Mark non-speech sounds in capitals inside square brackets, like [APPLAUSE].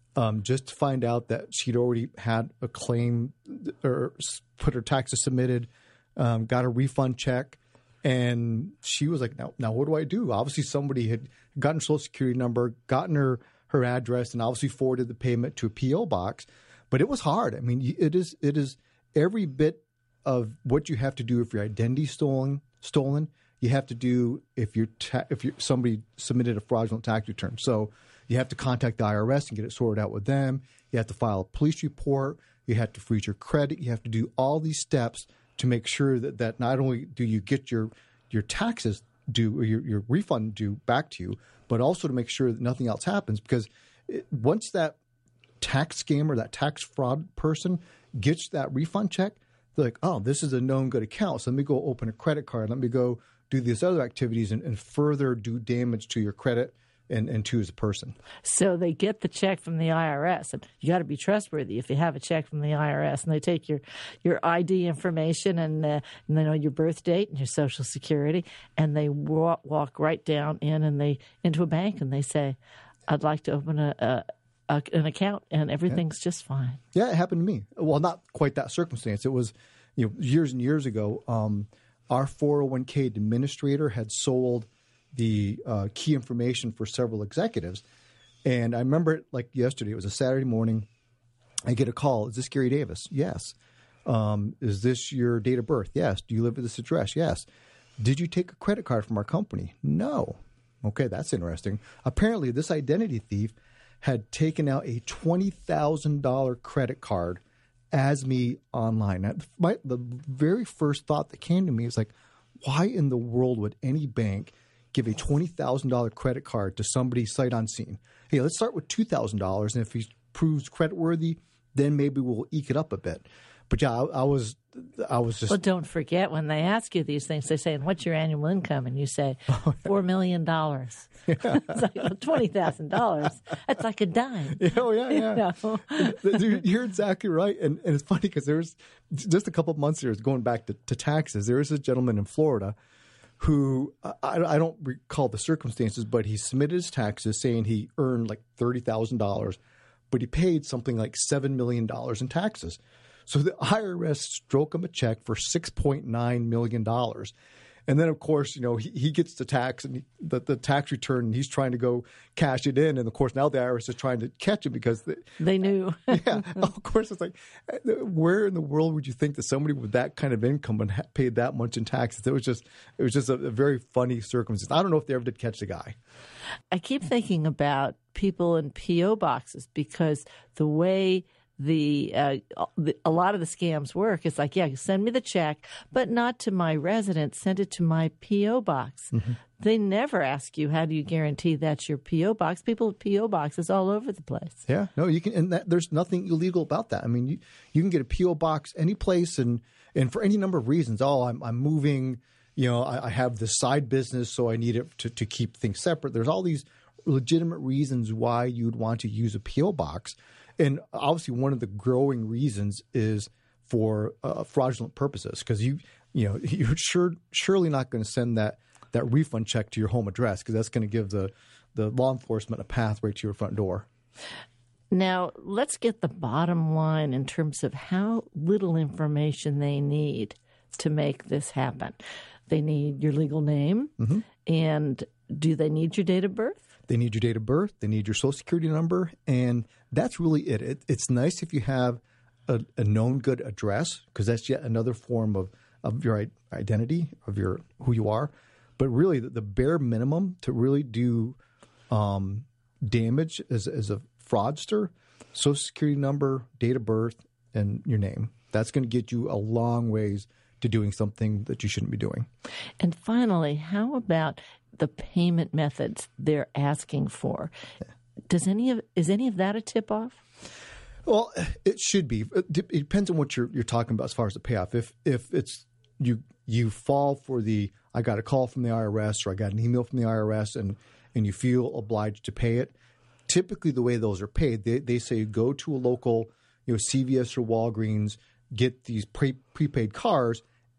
um, just to find out that she'd already had a claim or put her taxes submitted, um, got a refund check, and she was like, "Now, now, what do I do?" Obviously, somebody had gotten social security number, gotten her her address and obviously forwarded the payment to a PO box. But it was hard. I mean, it is it is every bit of what you have to do if your identity stolen stolen. You have to do if you're ta- if you somebody submitted a fraudulent tax return. So you have to contact the IRS and get it sorted out with them. You have to file a police report. You have to freeze your credit. You have to do all these steps to make sure that, that not only do you get your your taxes due or your, your refund due back to you, but also to make sure that nothing else happens. Because it, once that tax scammer, that tax fraud person gets that refund check, they're like, oh, this is a known good account. So let me go open a credit card. Let me go do these other activities and, and further do damage to your credit and, and to as a person. So they get the check from the IRS, and you got to be trustworthy if you have a check from the IRS, and they take your your ID information and, uh, and they know your birth date and your social security, and they walk, walk right down in and they into a bank and they say, I'd like to open a, a, a an account, and everything's just fine. Yeah, it happened to me. Well, not quite that circumstance. It was, you know, years and years ago. Um, our 401k administrator had sold the uh, key information for several executives, and I remember it like yesterday. It was a Saturday morning. I get a call. Is this Gary Davis? Yes. Um, is this your date of birth? Yes. Do you live at this address? Yes. Did you take a credit card from our company? No. Okay, that's interesting. Apparently, this identity thief had taken out a $20,000 credit card as me online. Now, my, the very first thought that came to me is like, why in the world would any bank give a $20,000 credit card to somebody sight unseen? Hey, let's start with $2,000. And if he proves creditworthy, then maybe we'll eke it up a bit. But yeah, I, I was, I was just. Well, don't forget when they ask you these things, they say, "What's your annual income?" And you say, [LAUGHS] oh, four million dollars. [LAUGHS] it's like well, twenty thousand dollars. That's like a dime. [LAUGHS] Oh yeah, yeah. You know? You're exactly right, and, and it's funny because there was just a couple of months ago, going back to, to taxes. There was a gentleman in Florida who I, I don't recall the circumstances, but he submitted his taxes saying he earned like thirty thousand dollars, but he paid something like seven million dollars in taxes. So the IRS stroke him a check for six point nine million dollars. And then, of course, you know he, he gets the tax and he, the, the tax return, and he's trying to go cash it in. And of course, now the IRS is trying to catch him because, the, They knew. [LAUGHS] yeah, of course, it's like, where in the world would you think that somebody with that kind of income would ha- pay that much in taxes? It was just, it was just a, a very funny circumstance. I don't know if they ever did catch the guy. I keep thinking about people in PO boxes because the way the, uh, the a lot of the scams work It's like, yeah, send me the check, but not to my residence. Send it to my PO box. They never ask you how do you guarantee that's your PO box. People with PO boxes all over the place. Yeah, no, you can, and that, there's nothing illegal about that. I mean, you you can get a PO box any place, and and for any number of reasons. Oh, I'm I'm moving. You know, I, I have this side business, so I need it to to keep things separate. There's all these legitimate reasons why you'd want to use a PO box, and obviously one of the growing reasons is for uh, fraudulent purposes because you you know [LAUGHS] you're sure surely not going to send that that refund check to your home address because that's going to give the the law enforcement a pathway to your front door. Now, let's get the bottom line in terms of how little information they need to make this happen. They need your legal name, and do they need your date of birth? They need your date of birth, they need your social security number, and that's really it. it it's nice if you have a, a known good address because that's yet another form of, of your identity, of your who you are. But really, the, the bare minimum to really do um, damage as, as a fraudster, social security number, date of birth, and your name. That's going to get you a long ways to doing something that you shouldn't be doing. And finally, how about the payment methods they're asking for? Does any of is any of that a tip off? Well, it should be. Uh, it depends on what you're you're talking about as far as the payoff. If if it's you you fall for the I got a call from the IRS or I got an email from the IRS and and you feel obliged to pay it. Typically, the way those are paid, they they say go to a local, you know, CVS or Walgreens, get these pre, prepaid cars,